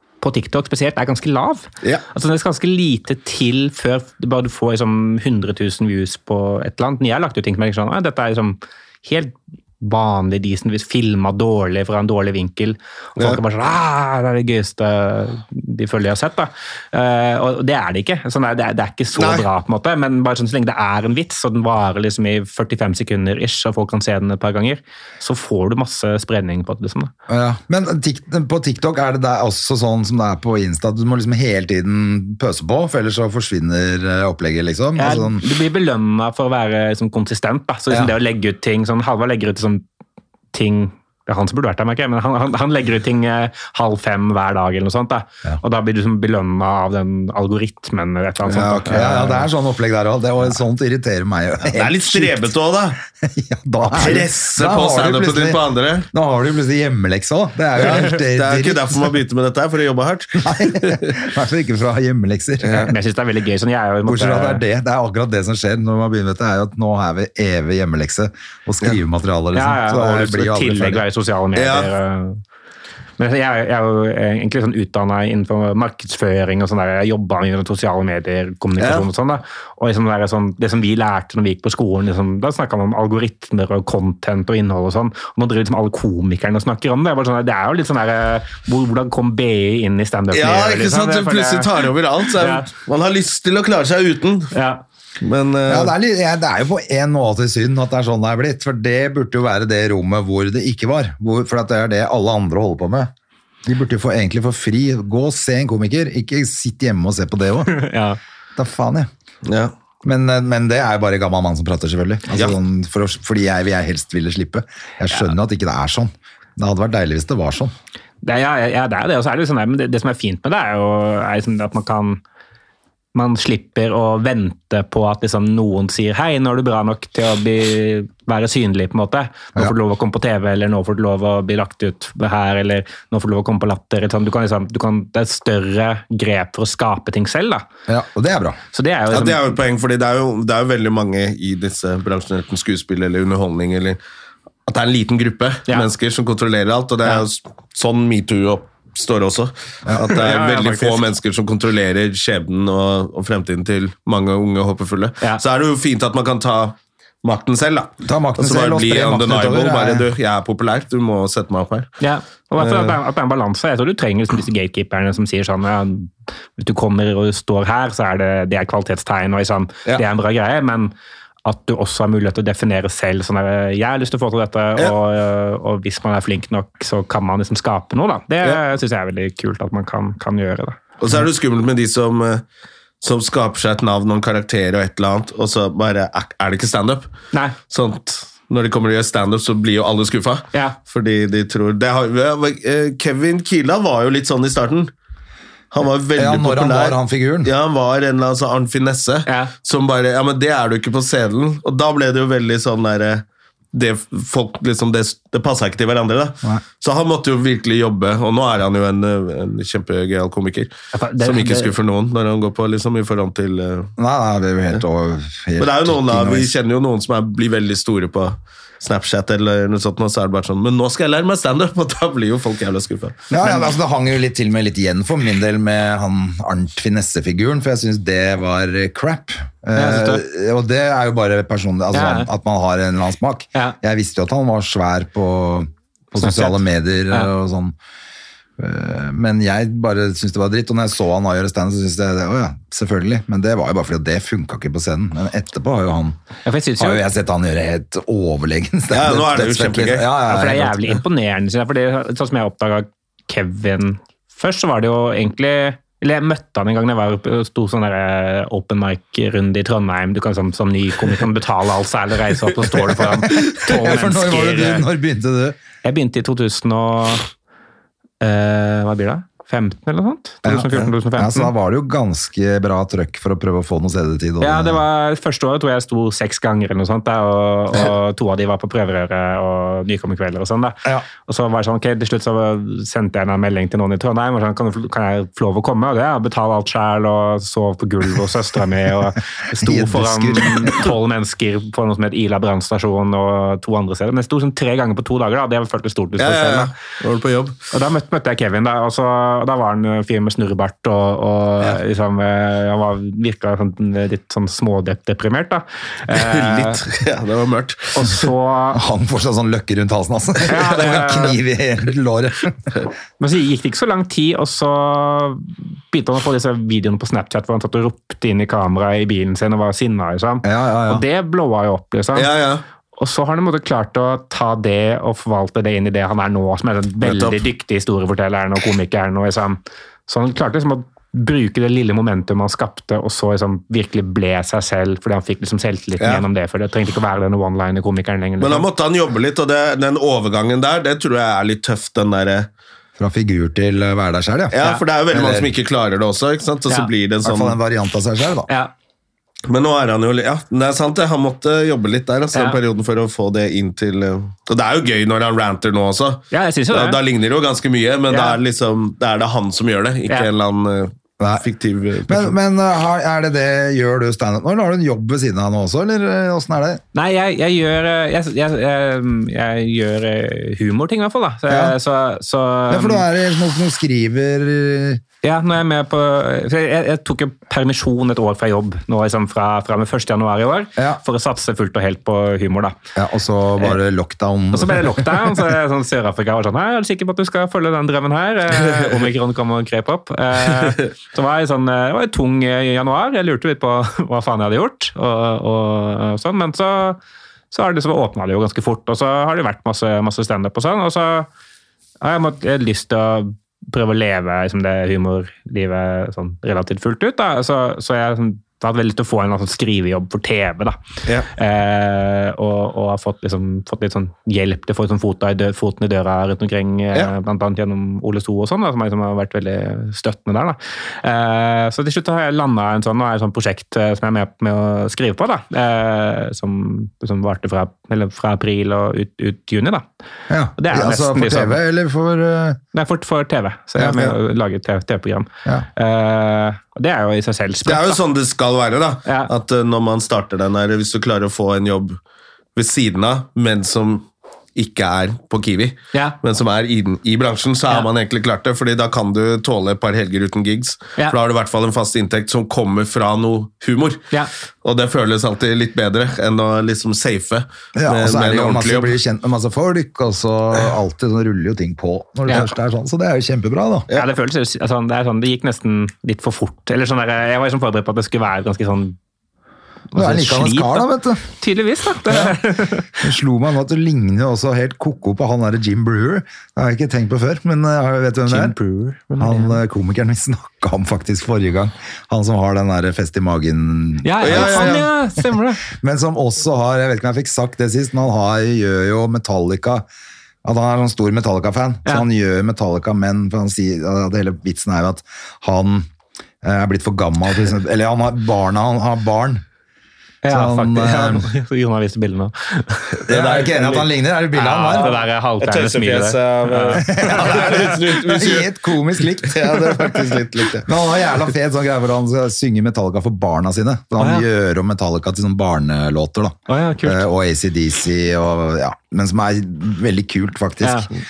på TikTok spesielt er ganske lav. Ja. Altså, det skal ganske lite til før du bare du får liksom, 100 000 views på et eller annet. Men Jeg har lagt ut ting som er sånn, «Å, dette er liksom helt vanlig decent, hvis filma dårlig fra en dårlig vinkel. Og folk er bare sånn «Ah, Det er det gøyeste de føler de har sett. da. Eh, og det er det ikke. Sånn, er det, det er ikke så Nei. bra, på en måte, men bare sånn, så lenge det er en vits, og den varer liksom i 45 sekunder ish, og folk kan se den et par ganger, så får du masse spredning på det. liksom. da. Ja. Men Tik- på TikTok er det der også sånn som det er på Insta, at du må liksom hele tiden pøse på, for ellers så forsvinner eh, opplegget, liksom. Ja, Altså sånn, Du blir belønna for å være liksom, konsistent. Da. Så liksom, Ja. det å legge ut ting sånn, Halvard legger ut liksom, ting det er han som burde vært der, merker jeg, men han, han, han legger ut ting eh, halv fem hver dag. eller noe sånt da. Og da blir du liksom belønna av den algoritmen. eller et eller annet ja, sånt. ok. ja, ja, det er sånn opplegg der òg. Og sånt irriterer meg. jo. Det er litt strebete òg, da. Ja, da er det- Presse da på har du standupen din plutselig- på andre. Da har du jo plutselig hjemmelekse òg. Det er jo helt Det er jo ikke dritt. derfor man begynte med dette, her, for å jobbe hardt. I hvert fall ikke fra hjemmelekser. Men jeg synes det er veldig gøy. Sånn, jeg er jo, i en måte- Bortsett fra at det er det, det er akkurat det som skjer når man begynner med det, er jo at nå er vi evig hjemmelekse og skrivemateriale, Ja, liksom. ja, Så og det blir jo i aldri tillegg ferdig. være i sosiale medier. og- Men jeg, jeg er jo egentlig sånn utdanna innenfor markedsføring og sånn. der, Jeg jobba mye med sosiale medier, kommunikasjon og sånn. da. Og liksom det, er sånn, det som vi lærte når vi gikk på skolen, liksom, da snakka man om algoritmer og content og innhold og sånn. Og nå driver liksom alle komikerne og snakker om det. Jeg bare Sånn, der, det er jo litt sånn der, hvor, Hvordan kom BI inn i standup-miljøet? liksom? Ja, ikke sant? Du Jeg føler- plutselig tar over alt. Så Ja. er, man har lyst til å klare seg uten, ja. men eh, Ja, det er, litt, ja, det er jo på en måte synd at det er sånn det er blitt, for det burde jo være det rommet hvor det ikke var. Hvor, for at det er det alle andre holder på med. De burde jo få, egentlig få fri. Gå og se en komiker, ikke sitt hjemme og se på det òg. ja. Da faen, jeg. eh, ja. Men, men det er jo bare gammel mann som prater, selvfølgelig. Altså, Ja. sånn, for, å- fordi jeg, jeg helst ville slippe. Jeg skjønner at ikke det er sånn. Det hadde vært deilig hvis det var sånn. Det, er- ja, ja, det er det. Og så er det, liksom, men det, det som er fint med det, er jo er liksom at man kan man slipper å vente på at liksom noen sier 'hei, nå er du bra nok til å bli, være synlig'. på en måte. 'Nå får du lov å komme på TV', eller 'nå får du lov å bli lagt ut her', eller 'nå får du lov å komme på Latter'. Liksom. Du kan liksom, du kan, det er et større grep for å skape ting selv. da. Ja, og det er bra. Så det er Ja, jo liksom, det er jo et poeng, fordi det er jo, det er jo veldig mange i disse bransjene, enten skuespill eller underholdning, eller at det er en liten gruppe Ja. mennesker som kontrollerer alt, og det er jo s- sånn metoo oppstår også. At det er Ja, ja, veldig faktisk. få mennesker som kontrollerer skjebnen og, og fremtiden til mange unge og håpefulle. Ja. Så er det jo fint at man kan ta makten selv, da. Ta makten og så bare selv og bli spre makten undeniable. utover, Bare ja. du, jeg er populær, du må sette meg opp her. Ja, Eh. og i hvert fall at det, er, at det er en balanse. Jeg tror du trenger liksom disse gatekeeperne som sier sånn ja, Hvis du kommer og står her, så er det, det er kvalitetstegn, og sånn, Ja. det er en bra greie. men at du også har mulighet til å definere selv. sånn der, 'Jeg har lyst til å få til dette', Ja. og, øh, og hvis man er flink nok, så kan man liksom skape noe. da. Det Ja. synes syns jeg er veldig kult at man kan, kan gjøre. da. Og så er det skummelt med de som, eh, som skaper seg et navn og en karakter og et eller annet, og så bare er er det ikke standup. Nei, Sånt. Sånn Når de kommer og gjør standup, så blir jo alle skuffa. Ja. Fordi de tror det har, eh, Kevin Kila var jo litt sånn i starten. Han var veldig Ja, når populær. han var han figuren. Ja, han var en eller annen sånn Arn Finesse Ja. som bare Ja, men det er du ikke på scenen. Og da ble det jo veldig sånn derre det, folk liksom, det, det passa ikke til hverandre. da Nei. Så han måtte jo virkelig jobbe, og nå er han jo en, eh, en kjempegøyal komiker. Ja, for det- som ikke det- skuffer noen når han går på liksom, i forhold til eh, Nei, nei, det er jo helt over. helt Men det er jo noen da, vi innovis. kjenner jo noen som er, blir veldig store på Snapchat eller noe sånt, og så er det bare sånn Men nå skal jeg lære meg standup, og da blir jo folk jævla skuffa. Ja, ja, altså, det hang jo litt til og med litt igjen for min del med han Arnt Finesse-figuren, for jeg syns det var crap. jeg synes Eh, og det er jo bare personlig, altså, Ja, ja. at man har en eller annen smak. Ja. Jeg visste jo at han var svær på, på Snapchat. sosiale medier Ja. og sånn. Eh, Men jeg bare syntes det var dritt, og når jeg så han gjøre stand, så syntes jeg det, å ja, selvfølgelig. Men det var jo bare fordi det funka ikke på scenen. Men etterpå har jo han Ja, for jeg synes jo- har jo jeg sett han gjøre helt overlegen standup. Ja, nå er det jo dødsfett, kjempegøy. liksom. Ja, ja, Ja, for det er helt jævlig imponerende, synes jeg. For det, sånn som jeg oppdaga Kevin først, så var det jo egentlig eller Jeg møtte han en gang da jeg var oppe og sto sånn der eh, open mic-runde i Trondheim. Du kan som, som ny komiker kan betale alt seg eller reise opp, og står du foran tolv Ja, for når, var det mennesker. eh, du, når begynte du? Jeg begynte i 2000 og eh, Hva blir det? 15 eller noe sånt? Ja, så da 2014-2015. var det jo ganske bra trøkk for å prøve å få noe CD-tid. og- Ja, det var første året tror jeg jeg sto seks ganger eller noe sånt, da, og, og to av de var på prøverøret og nykommerkvelder og sånn. da. Ja. Og så var det sånn, ok, til slutt så sendte jeg en melding til noen i Trondheim og sånn, kan, du- kan jeg få lov å komme? Og det, ja, betale alt selv og sov på gulvet hos søstra mi og sto I en foran tolv mennesker på noe som het Ila brannstasjon og to andre steder. Men jeg sto sånn tre ganger på to dager da, det føltes stort ut Ja, for ja, selv ja. da. Nå er du på jobb. Og da møtte, møtte jeg Kevin, da, og, så, og da var han en fyr med snurrebart og, og liksom, eh, han var, virka sånn, litt sånn smådeprimert da. Eh, Litt. Ja, det var mørkt. Og så Hang fortsatt sånn løkke rundt halsen, altså. Ja, det- Og en kniv i hele låret. Men så gikk det ikke så lang tid, og så begynte han å få disse videoene på Snapchat hvor han satt og ropte inn i kameraet i bilen sin og var sinna. Liksom. Ja, ja, ja. Og det blåa jo opp. Liksom. Ja, ja. Og så har han på en måte klart å ta det og forvalte det inn i det han er nå, som er den veldig Nettopp. dyktig historiefortelleren og komikeren. Og, liksom. Så han klarte liksom å bruke det lille momentumet han skapte, og så liksom virkelig ble seg selv, fordi han fikk liksom selvtilliten Ja. gjennom det. For det trengte ikke å være denne one-liner-komikeren lenger. Men da Liksom. måtte han jobbe litt, og det, den overgangen der, det tror jeg er litt tøft. den der, eh. Fra figur til å være deg sjæl, ja. ja, For det er jo veldig mange Eller- som ikke klarer det også, ikke sant? og så Ja. blir det I en hvert fall en sånn variant av seg sjæl, da. Ja. Men nå er han jo li- Ja, det er sant, det. Han måtte jobbe litt der, altså, den Ja. perioden, for å få det inn til eh, Og det er jo gøy når han ranter nå også. ja, jeg synes jo Da, det. da ligner det jo ganske mye, men Ja. da er det liksom, da er det han som gjør det, ikke Ja. en eller annen eh, Nei. fiktiv eh, Men, person. men uh, har- er det det, gjør du standup nå, eller har du en jobb ved siden av nå også, eller eh, åssen er det? Nei, jeg, jeg gjør, eh, jeg, jeg, jeg, jeg gjør eh, humorting i hvert fall. Da. Så, Ja. jeg, så, så Ja, for du er det noen som skriver uh, ja, nå er jeg med på for jeg, jeg- jeg tok jo permisjon et år fra jobb nå, liksom fra, fra og med 1. januar i år Ja. for å satse fullt og helt på humor. da. ja, Og så var det lockdown. Eh, Og så ble det lockdown, så er det sånn Sør-Afrika var sånn Hei, er du sikker på at du skal følge den drømmen her? Eh, Omikron kom og grep opp. Eh, så var jeg sånn, eh, det var en tung eh, januar. Jeg lurte litt på hva faen jeg hadde gjort, og, og sånn. Men så, så har det liksom åpna det jo ganske fort, og så har det vært masse, masse standup og sånn. Og så har jeg mått- jeg har lyst til å prøve å leve liksom det humorlivet sånn relativt fullt ut, da. Så, så jeg har sånn, hatt veldig lyst til å få en eller annen sånn skrivejobb for TV, da. Ja. Eh, og, og har fått, liksom, fått litt sånn hjelp til å få liksom, fota i dø foten i døra rundt omkring, eh, Ja. blant annet gjennom Ole So og sånn, da, som har liksom, har vært veldig støttende der. Da. Eh, så til slutt har jeg landa en sånn, nå er det et sånt prosjekt eh, som jeg er med, med å skrive på, da, eh, som, som varte fra, eller, fra april og ut, ut juni. da. Ja. Og det er altså, nesten for litt sånn- TV, eller for uh, Nei, for, for TV, så jeg Ja, er med ja. og lager et TV-program. Ja. Eh, og det er jo i seg selv Det sprøtt. er jo da. sånn det skal være, da. Ja. At eh, når man starter den her, hvis du klarer å få en jobb ved siden av, men som ikke er på Kiwi, Ja. men som er i, den- i bransjen, så er Ja. man egentlig klart det. fordi da kan du tåle et par helger uten gigs. Ja. For da har du i hvert fall en fast inntekt som kommer fra noe humor. Ja. Og det føles alltid litt bedre enn å liksom safe Ja, og med, med så er det en jo ordentlig masse, jobb. blir du kjent med masse folk, og så alltid sånn ruller jo ting på når det Ja. først er sånn, så det er jo kjempebra da. Ja, det føles jo sånn, det, er sånn, det gikk nesten litt for fort. Eller sånn der, jeg var liksom forberedt på at det skulle være ganske sånn altså, Du er like hans slit, kar da, da. vet du. Tydeligvis, da. Det, Det slo meg nå at du ligner jo også helt koko på han der Jim Brewer. Det har jeg ikke tenkt på før, men jeg vet du hvem det er. Brewer. hvem er det? Han eh, komikeren vi snakket om faktisk forrige gang. Han som har den der fest i magen Ja, ja, Ja, ja, han, ja. ja, stemmer det. Men som også har, jeg vet ikke om jeg fikk sagt det sist, men han har, gjør jo Metallica at han er en stor Metallica-fan, så Ja. han gjør Metallica, men for han sier at hele vitsen er jo at han eh, er blitt for gammel, for eksempel. eller han har barna, han har barn. Ja, Så han, faktisk. Ja, Jon har vist bildet nå. Jeg er ikke enig i at han ligner, er det bildet Ja, han det har? der er Et halvtegne smilet. tøysefjes eh. av Det er helt komisk likt. Ja, det er faktisk litt likt det. Men han har jævla fet sånn greie hvor han skal synge Metallica for barna sine. Så Han Å, ja. gjør om Metallica til sånne barnelåter, da. Å, ja, kult. Eh, Og ACDC, og, ja. men som er veldig kult, faktisk.